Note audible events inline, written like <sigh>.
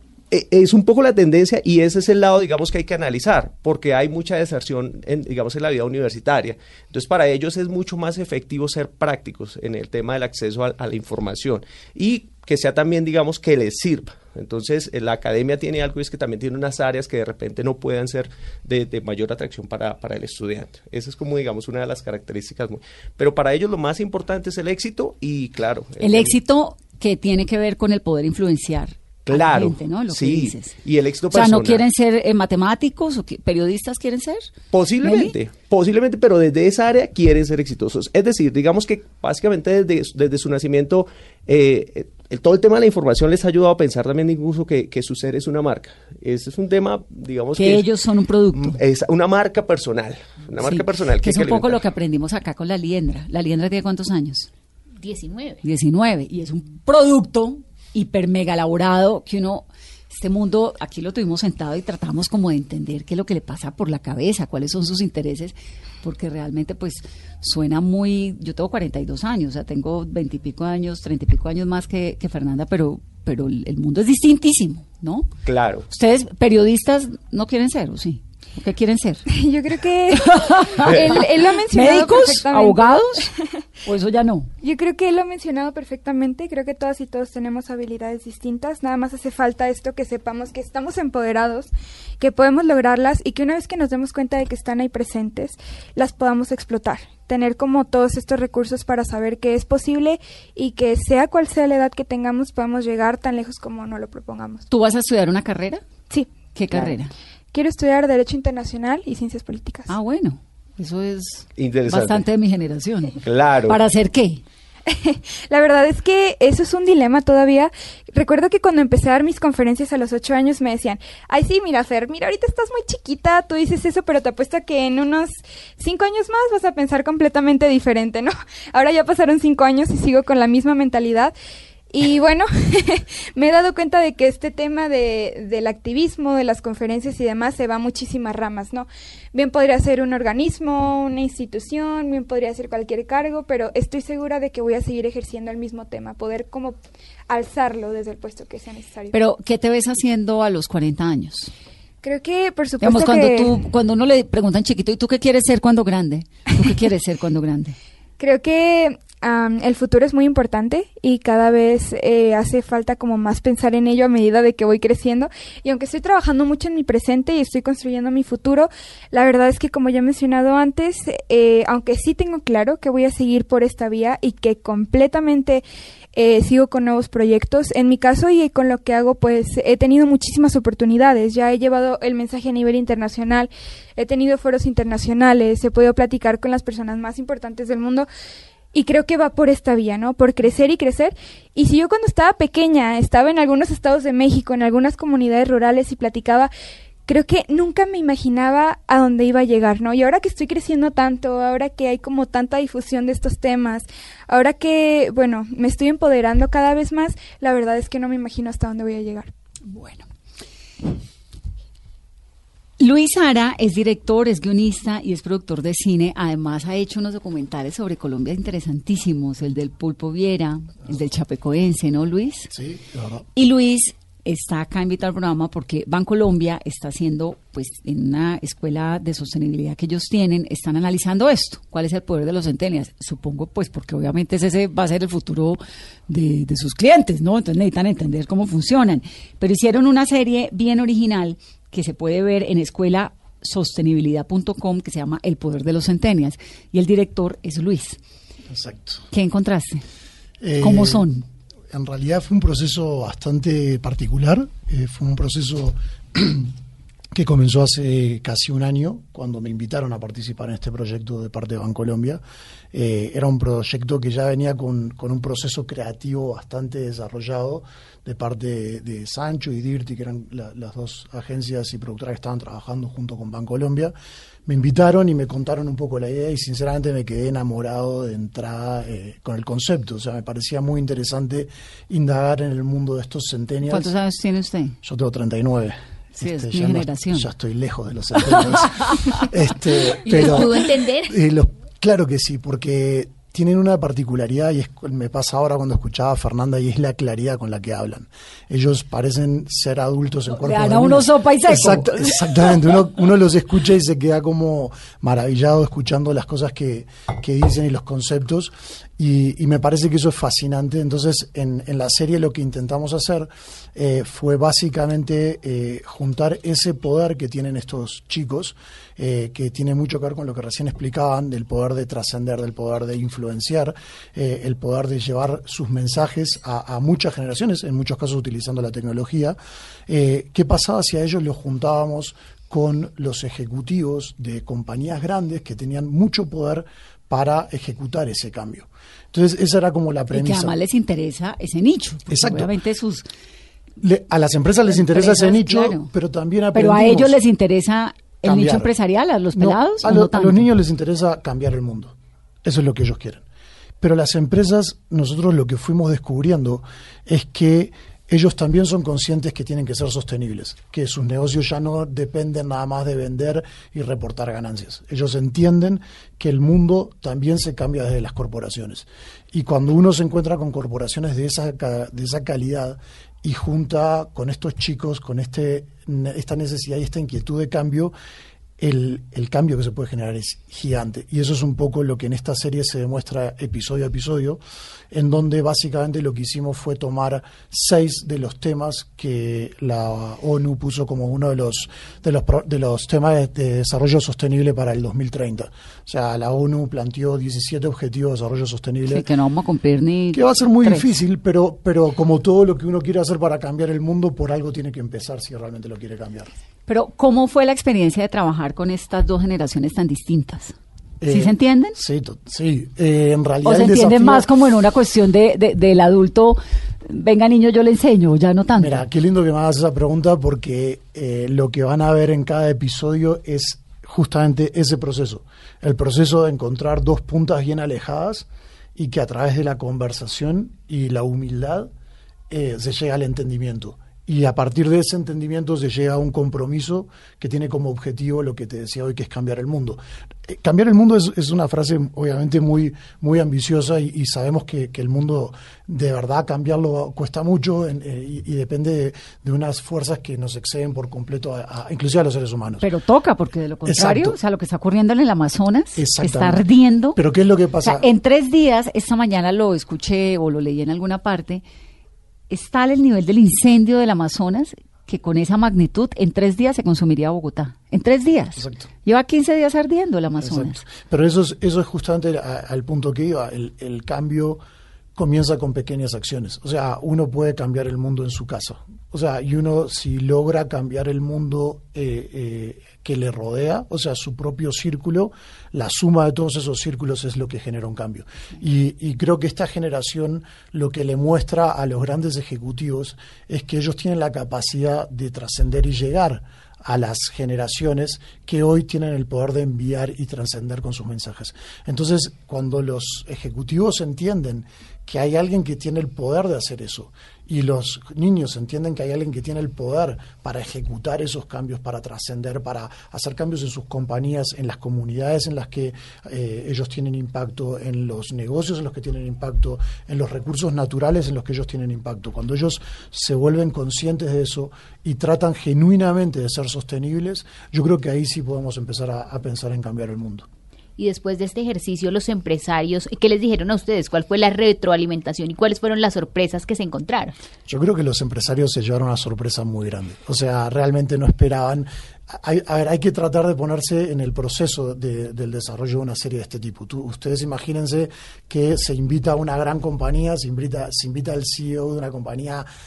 Eh, es un poco la tendencia y ese es el lado, digamos, que hay que analizar, porque hay mucha deserción, en, digamos, en la vida universitaria. Entonces, para ellos es mucho más efectivo ser prácticos en el tema del acceso a, a la información y que sea también, digamos, que les sirva. Entonces, eh, la academia tiene algo y es que también tiene unas áreas que de repente no puedan ser de, de mayor atracción para, para el estudiante. Esa es como, digamos, una de las características. Muy, pero para ellos lo más importante es el éxito y, claro. El éxito que tiene que ver con el poder influenciar. Claro, gente, ¿no? Lo sí, que dices. y el éxito O sea, ¿no personal. quieren ser eh, matemáticos o que- periodistas quieren ser? Posiblemente, posiblemente, pero desde esa área quieren ser exitosos. Es decir, digamos que básicamente desde, desde su nacimiento, eh, el- todo el tema de la información les ha ayudado a pensar también incluso que, que su ser es una marca. Ese es un tema, digamos Que que... ellos son un producto. Mm, Es una marca personal, una marca personal. Que es un poco alimentar. lo que aprendimos acá con la liendra. La liendra tiene cuántos años? 19. 19. Y es un producto hiper mega elaborado que uno, este mundo, aquí lo tuvimos sentado y tratamos como de entender qué es lo que le pasa por la cabeza, cuáles son sus intereses, porque realmente pues suena muy, yo tengo 42 años, o sea, tengo 20 y pico años, 30 y pico años más que, que Fernanda, pero, pero el el mundo es distintísimo, ¿no? Claro. Ustedes, periodistas, no quieren ser, ¿o sí? ¿Qué quieren ser? <laughs> Yo creo que <laughs> él, él lo ha mencionado ¿Médicos? perfectamente. ¿Abogados? <laughs> ¿O eso ya no? Yo creo que él lo ha mencionado perfectamente. Creo que todas y todos tenemos habilidades distintas. Nada más hace falta esto que sepamos que estamos empoderados, que podemos lograrlas y que una vez que nos demos cuenta de que están ahí presentes, las podamos explotar. Tener como todos estos recursos para saber que es posible y que sea cual sea la edad que tengamos, podamos llegar tan lejos como nos lo propongamos. ¿Tú vas a estudiar una carrera? Sí. ¿Qué Claro. carrera? Quiero estudiar Derecho Internacional y Ciencias Políticas. Ah, bueno. Eso es Interesante. bastante de mi generación. <laughs> Claro. ¿Para hacer qué? <laughs> La verdad es que eso es un dilema todavía. Recuerdo que cuando empecé a dar mis conferencias a los ocho años me decían, ay sí, mira Fer, mira ahorita estás muy chiquita, tú dices eso, pero te apuesto a que en unos cinco años más vas a pensar completamente diferente, ¿no? <laughs> Ahora ya pasaron cinco años y sigo con la misma mentalidad. Y bueno, <laughs> me he dado cuenta de que este tema de, del activismo, de las conferencias y demás, se va a muchísimas ramas, ¿no? Bien podría ser un organismo, una institución, bien podría ser cualquier cargo, pero estoy segura de que voy a seguir ejerciendo el mismo tema, poder como alzarlo desde el puesto que sea necesario. Pero, ¿qué te ves haciendo a los 40 años? Creo que, por supuesto Digamos, cuando, que... tú, cuando uno le preguntan chiquito, ¿y tú qué quieres ser cuando grande? ¿Tú qué quieres ser cuando grande? <laughs> Creo que am, el futuro es muy importante y cada vez eh, hace falta como más pensar en ello a medida de que voy creciendo. Y aunque estoy trabajando mucho en mi presente y estoy construyendo mi futuro, la verdad es que como ya he mencionado antes, eh, aunque sí tengo claro que voy a seguir por esta vía y que completamente eh, sigo con nuevos proyectos. En mi caso y con lo que hago, pues he tenido muchísimas oportunidades. Ya he llevado el mensaje a nivel internacional, he tenido foros internacionales, he podido platicar con las personas más importantes del mundo. Y creo que va por esta vía, ¿no? Por crecer y crecer. Y si yo cuando estaba pequeña estaba en algunos estados de México, en algunas comunidades rurales y platicaba, creo que nunca me imaginaba a dónde iba a llegar, ¿no? Y ahora que estoy creciendo tanto, ahora que hay como tanta difusión de estos temas, ahora que, bueno, me estoy empoderando cada vez más, la verdad es que no me imagino hasta dónde voy a llegar. Bueno. Luis Ara es director, es guionista y es productor de cine. Además ha hecho unos documentales sobre Colombia interesantísimos, el del Pulpo Viera, el del Chapecoense, ¿no, Luis? Sí, la verdad. Y Luis está acá invitado al programa porque Bancolombia está haciendo, pues, en una escuela de sostenibilidad que ellos tienen, están analizando esto. ¿Cuál es el poder de los centenias? Supongo, pues, porque obviamente ese- ese va a ser el futuro de, de sus clientes, ¿no? Entonces necesitan entender cómo funcionan. Pero hicieron una serie bien original que se puede ver en escuela sostenibilidad.com que se llama El poder de los centenias y el director es Luis. Exacto. ¿Qué encontraste? Eh, ¿Cómo son? En realidad fue un proceso bastante particular. eh, fue un proceso <clears throat> que comenzó hace casi un año, cuando me invitaron a participar en este proyecto de parte de Bancolombia. Eh, era un proyecto que ya venía con, con un proceso creativo bastante desarrollado de parte de, de Sancho y Dirty, que eran la- las dos agencias y productoras que estaban trabajando junto con Bancolombia. Me invitaron y me contaron un poco la idea y sinceramente me quedé enamorado de entrada eh, con el concepto. O sea, me parecía muy interesante indagar en el mundo de estos centennials. ¿Cuántos años tiene usted? Yo tengo 39. Sí, es mi ya no- generación. ya estoy lejos de los centennials. <laughs> este, ¿Y los pero, pudo entender? eh, los- claro que sí, porque tienen una particularidad y es, me pasa ahora cuando escuchaba a Fernanda y es la claridad con la que hablan. Ellos parecen ser adultos en dan de uno. Exacto- exactamente, uno, uno los escucha y se queda como maravillado escuchando las cosas que, que dicen y los conceptos y, y me parece que eso es fascinante. Entonces, en, en la serie lo que intentamos hacer eh, fue básicamente eh, juntar ese poder que tienen estos chicos, eh, que tiene mucho que ver con lo que recién explicaban, del poder de trascender, del poder de influenciar, eh, el poder de llevar sus mensajes a, a muchas generaciones, en muchos casos utilizando la tecnología. Eh, ¿Qué pasaba si a ellos los juntábamos con los ejecutivos de compañías grandes que tenían mucho poder para ejecutar ese cambio? Entonces, esa era como la Y que premisa. además les interesa ese nicho. Exacto. Obviamente sus. Le- a las empresas les interesa ese nicho, claro. pero también Pero a ellos les interesa el cambiar. nicho empresarial, a los No, pelados. a, o lo- no a los niños les interesa cambiar el mundo. Eso es lo que ellos quieren. Pero las empresas, nosotros lo que fuimos descubriendo es que ellos también son conscientes que tienen que ser sostenibles, que sus negocios ya no dependen nada más de vender y reportar ganancias. Ellos entienden que el mundo también se cambia desde las corporaciones. Y cuando uno se encuentra con corporaciones de esa, de esa calidad y junta con estos chicos, con este, esta necesidad y esta inquietud de cambio, el, el, cambio que se puede generar es gigante. Y eso es un poco lo que en esta serie se demuestra episodio a episodio, en donde básicamente lo que hicimos fue tomar seis de los temas que la ONU puso como uno de los, de los, de los temas de, desarrollo sostenible para el 2030. O sea, la ONU planteó 17 objetivos de desarrollo sostenible. Sí, que no vamos a cumplir ni. Que va a ser muy difícil, pero, pero como todo lo que uno quiere hacer para cambiar el mundo, por algo tiene que empezar si realmente lo quiere cambiar. Pero, ¿cómo fue la experiencia de trabajar con estas dos generaciones tan distintas? ¿Sí Eh, se entienden? Sí, sí. Eh, en realidad ¿O se entienden desafío- más como en una cuestión de, de- del adulto, venga niño, yo le enseño, ya no tanto? Mira, qué lindo que me hagas esa pregunta porque eh, lo que van a ver en cada episodio es justamente ese proceso. El proceso de encontrar dos puntas bien alejadas y que a través de la conversación y la humildad se llega al entendimiento. Y a partir de ese entendimiento se llega a un compromiso que tiene como objetivo lo que te decía hoy, que es cambiar el mundo. Eh, cambiar el mundo es, es una frase obviamente muy, muy ambiciosa y, y sabemos que, que el mundo de verdad cambiarlo cuesta mucho en- eh, y, y depende de, de unas fuerzas que nos exceden por completo, a, a- inclusive a los seres humanos. Pero toca, porque de lo contrario, Exacto. o sea, lo que está ocurriendo en el Amazonas está ardiendo. Pero ¿qué es lo que O pasa? sea, en tres días, esta mañana lo escuché o lo leí en alguna parte, está el nivel del incendio del Amazonas que con esa magnitud en tres días se consumiría Bogotá. En tres días. Exacto. Lleva 15 días ardiendo el Amazonas. Exacto. Pero eso es, eso es justamente al punto que iba. El, el cambio comienza con pequeñas acciones. O sea, uno puede cambiar el mundo en su casa. O sea, y uno si logra cambiar el mundo eh, eh, que le rodea, o sea, su propio círculo, la suma de todos esos círculos es lo que genera un cambio. Y, y creo que esta generación lo que le muestra a los grandes ejecutivos es que ellos tienen la capacidad de trascender y llegar a las generaciones que hoy tienen el poder de enviar y trascender con sus mensajes. Entonces, cuando los ejecutivos entienden que hay alguien que tiene el poder de hacer eso y los niños entienden que hay alguien que tiene el poder para ejecutar esos cambios, para trascender, para hacer cambios en sus compañías, en las comunidades en las que eh, ellos tienen impacto, en los negocios en los que tienen impacto, en los recursos naturales en los que ellos tienen impacto. Cuando ellos se vuelven conscientes de eso y tratan genuinamente de ser sostenibles, yo creo que ahí sí podemos empezar a, a pensar en cambiar el mundo. Y después de este ejercicio, los empresarios, ¿qué les dijeron a ustedes? ¿Cuál fue la retroalimentación y cuáles fueron las sorpresas que se encontraron? Yo creo que los empresarios se llevaron una sorpresa muy grande. O sea, realmente no esperaban. Hay, a ver, hay que tratar de ponerse en el proceso de- del desarrollo de una serie de este tipo. Ustedes imagínense que se invita a una gran compañía, se invita, se invita al CEO de una compañía